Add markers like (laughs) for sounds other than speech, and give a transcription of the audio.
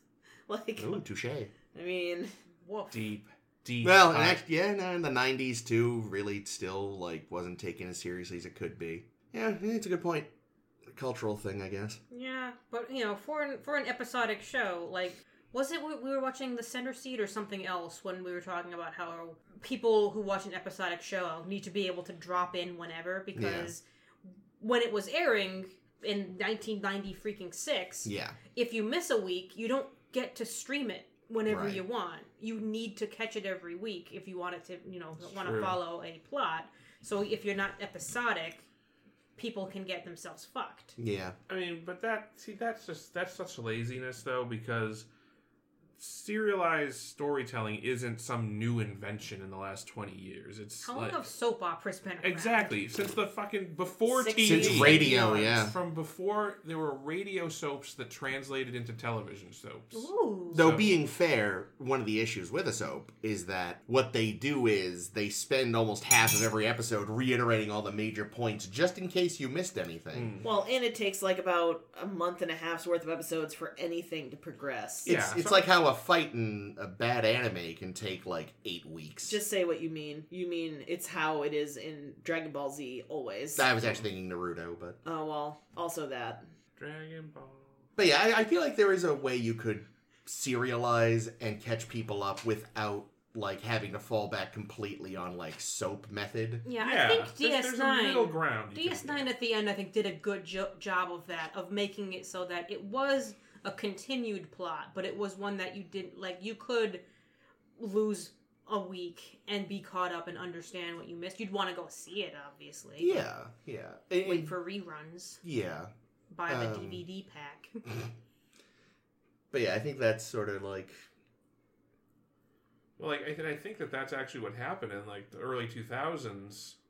Like, Ooh, touche. I mean, Woof. deep, deep. Well, and act- yeah, no, in the '90s too, really still like wasn't taken as seriously as it could be. Yeah, yeah, it's a good point. Cultural thing, I guess. Yeah, but you know, for an for an episodic show, like was it we we were watching the Center Seat or something else when we were talking about how people who watch an episodic show need to be able to drop in whenever because when it was airing in 1990 freaking 6, Yeah, if you miss a week, you don't get to stream it whenever Right. you want. You need to catch it every week if you want it to, you know, want to follow a plot. So if you're not episodic, people can get themselves fucked. Yeah. I mean, but that see that's just that's such laziness though because serialized storytelling isn't some new invention in the last 20 years. It's How long like have soap operas been around? exactly since the fucking before Six TV Since radio, yeah. from before there were radio soaps that translated into television soaps. Ooh. Though So- being fair, one of the issues with a soap is that what they do is they spend almost half of every episode reiterating all the major points just in case you missed anything. Hmm. Well, and it takes like about a month and a half's worth of episodes for anything to progress. Yeah. It's, it's so- like how a fight in a bad anime can take like eight weeks. Just say what you mean. You mean it's how it is in Dragon Ball Z always. I was actually thinking Naruto, but oh well, also that. Dragon Ball. but yeah, I, I feel like there is a way you could serialize and catch people up without like having to fall back completely on like soap method. Yeah, yeah, I think there's, there's middle DS9. ground. DS9 at the end, I think, did a good jo- job of that, of making it so that it was a continued plot, but it was one that you didn't like. You could lose a week and be caught up and understand what you missed. You'd want to go see it, obviously. Yeah, yeah, And- Wait for reruns. yeah. Buy the Um, DVD pack. (laughs) (laughs) But yeah, I think that's sort of like Well, like I, th- I think that that's actually what happened in like the early 2000s.